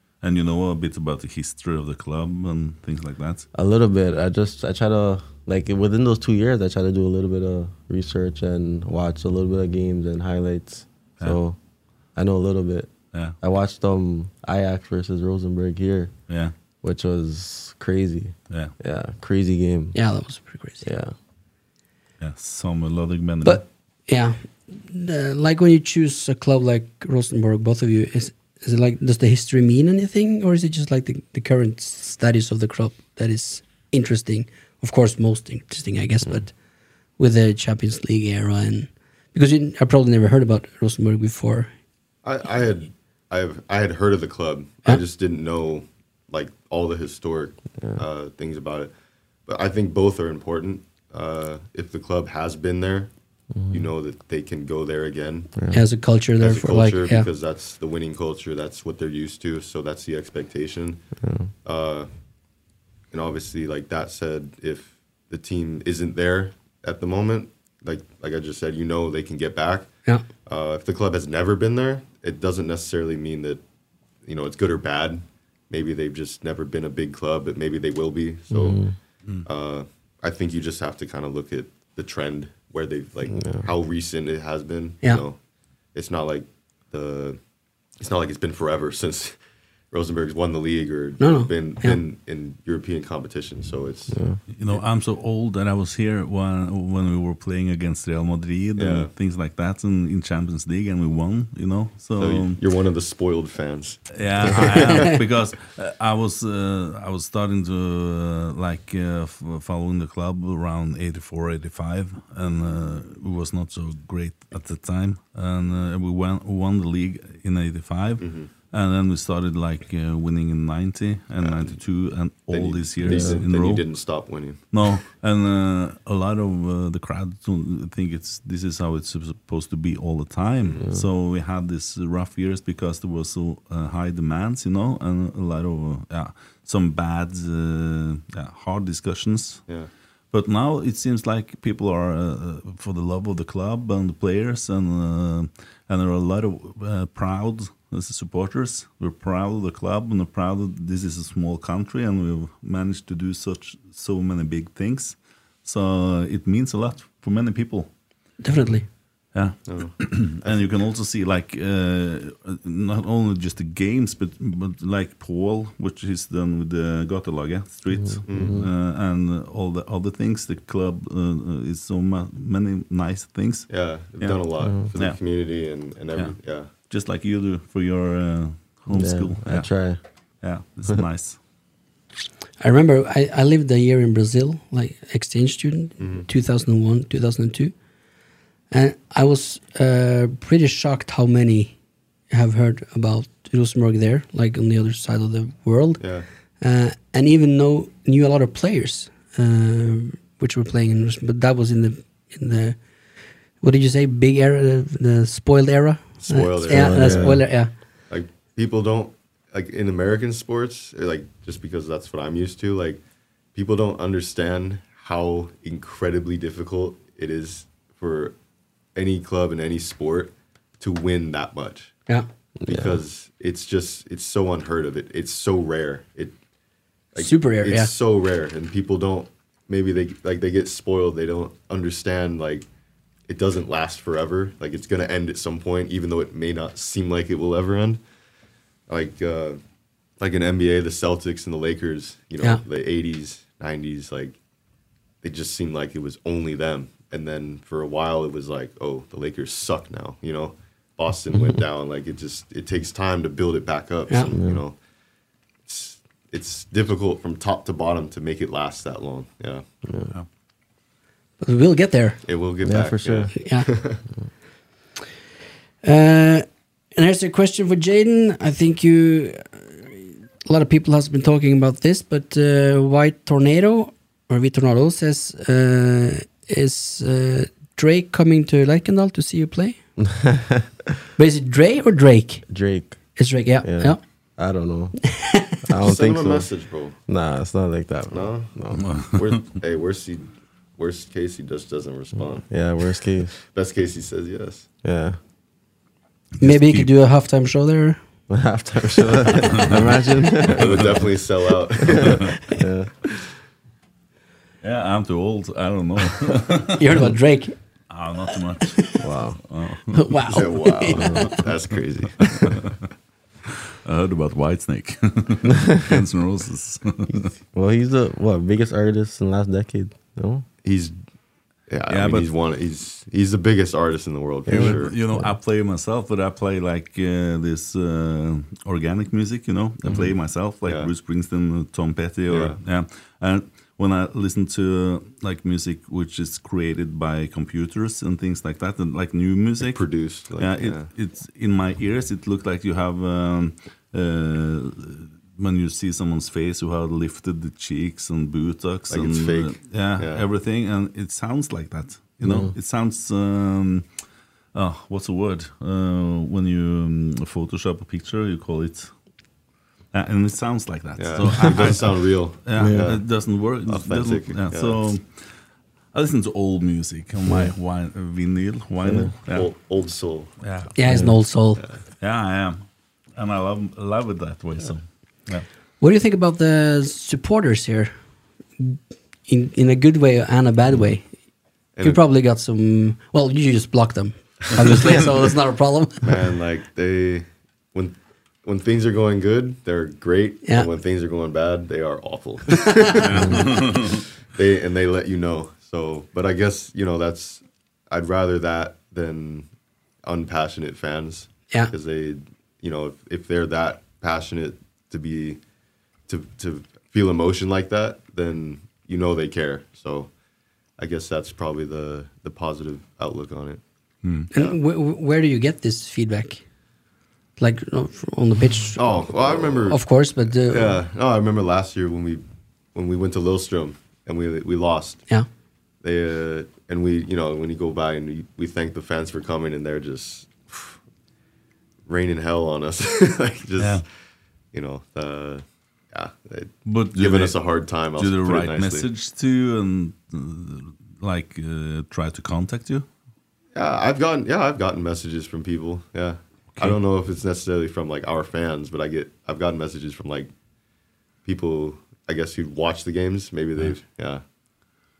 And you know a bit about the history of the club and things like that. a little bit. I just I try to like within those two years, I try to do a little bit of research and watch a little bit of games and highlights. So I know a little bit. Yeah. I watched um Ajax versus Rosenberg here, Yeah. which was crazy. Yeah. Yeah, crazy game. Yeah, that was pretty crazy. Yeah. Yeah. Some melodic men. But yeah, the- like when you choose a club like Rosenborg, both of you is is it like does the history mean anything, or is it just like the, the current status of the club that is interesting? Of course, most interesting, I guess, Mm. but with the Champions League era and because you, I probably never heard about Rosenborg before. I, I had I've I had heard of the club. Yeah. I just didn't know like all the historic uh, things about it. But I think both are important. Uh, if the club has been there, Mm-hmm. you know that they can go there again As a culture, as a therefore, culture like yeah, because that's the winning culture. That's what they're used to. So that's the expectation. Uh, and obviously, like that said, if the team isn't there at the moment, like like I just said, you know they can get back. yeah, Uh, if the club has never been there, it doesn't necessarily mean that you know it's good or bad. Maybe they've just never been a big club, but maybe they will be. So Mm-hmm. Uh, I think you just have to kind of look at the trend where they've like how recent it has been. Yeah. You know, it's not like the it's not like it's been forever since Rosenberg's won the league or No, no. been Yeah. been in European competition. So it's you know, I'm so old that I was here when when we were playing against Real Madrid Yeah. and things like that in, in Champions League and we won, you know. So, so you- you're one of the spoiled fans. Yeah, I am because uh, I was uh, I was starting to uh, like uh, f- following the club around 84, 85 and uh, it was not so great at the time and uh, we won, won the league in 85 Mm-hmm. and then we started like uh, winning in 90 and 92 and Then all you- these years then, in then row. you didn't stop winning. No, and uh, a lot of uh, the crowd don't think it's this is how it's supposed to be all the time. So we had these rough years because there was so uh, high demands, you know, and a lot of uh, yeah, some bad, uh, yeah, hard discussions. Yeah. But now it seems like people are uh, for the love of the club and the players, and uh, and there are a lot of uh, proud as supporters. We're proud of the club and we're proud that this is a small country and we've managed to do such so many big things. So uh, it means a lot for many people. Definitely. Yeah. and you can also see like uh, not only just the games, but but like Paul, which is done with the Gatelaget street Mm-hmm. uh, and all the other things. The club uh, is so ma- many nice things. Yeah, they've Yeah. done a lot for the Yeah. community and and every, yeah. Just like you do for your uh, homeschool. I yeah. try. Yeah, it's nice. I remember I, I lived a year in Brazil, like exchange student, Mm-hmm. 2001, 2002. And I was uh, pretty shocked how many have heard about Rosenborg there, like on the other side of the world. Yeah. Uh, and even know knew a lot of players uh, which were playing in Rosenborg. But that was in the, in the what did you say, big era, the, the spoiled era? Spoiled Uh, yeah, era, the yeah. spoiler, yeah. like people don't like in American sports, like just because that's what I'm used to, like people don't understand how incredibly difficult it is for any club in any sport to win that much Yeah. because it's just it's so unheard of it it's so rare it Super rare, it's yeah. so rare and people don't maybe they like they get spoiled they don't understand like it doesn't last forever like it's gonna end at some point even though it may not seem like it will ever end like uh like in nba the celtics and the lakers you know Yeah. the 80s 90s like it just seemed like it was only them. And then for a while, it was like, oh, the Lakers suck now. You know, Boston Mm-hmm. went down. Like it just it takes time to build it back up. Yeah. So, you know, it's it's difficult from top to bottom to make it last that long. Yeah, But we'll get there. it will get Yeah, back for sure. yeah. uh, and here's a question for Jaden. I think you, a lot of people has been talking about this, but uh, White Tornado or V Tornado says, uh, is uh, Drake coming to Leikendal to see you play? but is it Dre or Drake? Drake. It's Drake. Yeah, yeah. Yeah. I don't know. I Just don't send think them a so. message, bro. Nah, it's not like that. bro. No, No. worst, hey, worst he, worst case he just doesn't respond. Yeah, worst case. Best case he says yes. Yeah. Maybe you could do a halftime show there. Halftime show. Imagine. It would definitely sell out. yeah. Yeah, I'm too old. I don't know. You heard about Drake? Ah, not too much. Wow. wow. Yeah, wow, that's crazy. I heard about Whitesnake, Guns N' Roses. Well, he's the what biggest artist in the last decade. No. He's yeah, I Yeah, mean, but- he's one. He's he's the biggest artist in the world for You know, sure. You know, I play myself, but I play like uh, this uh, organic music. You know, I play myself like Mm-hmm. Yeah. Bruce Springsteen, Tom Petty, or Yeah. yeah. And when I listen to uh, like music which is created by computers and things like that, and like new music, produced. Like, yeah, it, it's in my ears. It looked like you have um, uh, when you see someone's face, you have lifted the cheeks and buttocks, Like and it's fake. uh, yeah, Yeah. Mm. everything, and it sounds like that. You know, it sounds. Um, oh, what's the word uh, when you um, Photoshop a picture? You call it. Uh, and it sounds like that. yeah. So I- it doesn't sound real. yeah, Yeah. it doesn't work. It doesn't- Authentic, yeah, yeah. So I listen to old music on my wine, uh, vinyl, vinyl. Yeah. Old, old soul. yeah. Yeah, he's an old soul. Yeah, I am, and I love love it that way. So, yeah, What do you think about the supporters here? In in a good way and a bad way. And you it- probably got some. Well, you just blocked them, obviously, so it's not a problem. Man, like they when when things are going good, they're great. Yeah. And when things are going bad, they are awful. they and they let you know. So, but I guess you know that's I'd rather that than unpassionate fans. Yeah. Because they, you know, if, if they're that passionate to be to to feel emotion like that, then you know they care. So, I guess that's probably the the positive outlook on it. And wh- wh- where do you get this feedback? Like you know, fr- on the pitch, Oh, well, I remember. of course, but uh, yeah, Yeah, no, I remember last year when we when we went to Lillstrom and we we lost. They uh, and we, you know, when you go by and we, we thank the fans for coming and they're just raining hell on us, like just Yeah. you know, uh, yeah, they- but do giving they- us a hard time. I'll do the put it right nicely. message to you and uh, like uh, try to contact you. Yeah, I've gotten yeah, I've gotten messages from people. Yeah, I don't know if it's necessarily from like our fans, but I get I've gotten messages from like people I guess who watch the games. Maybe they've yeah.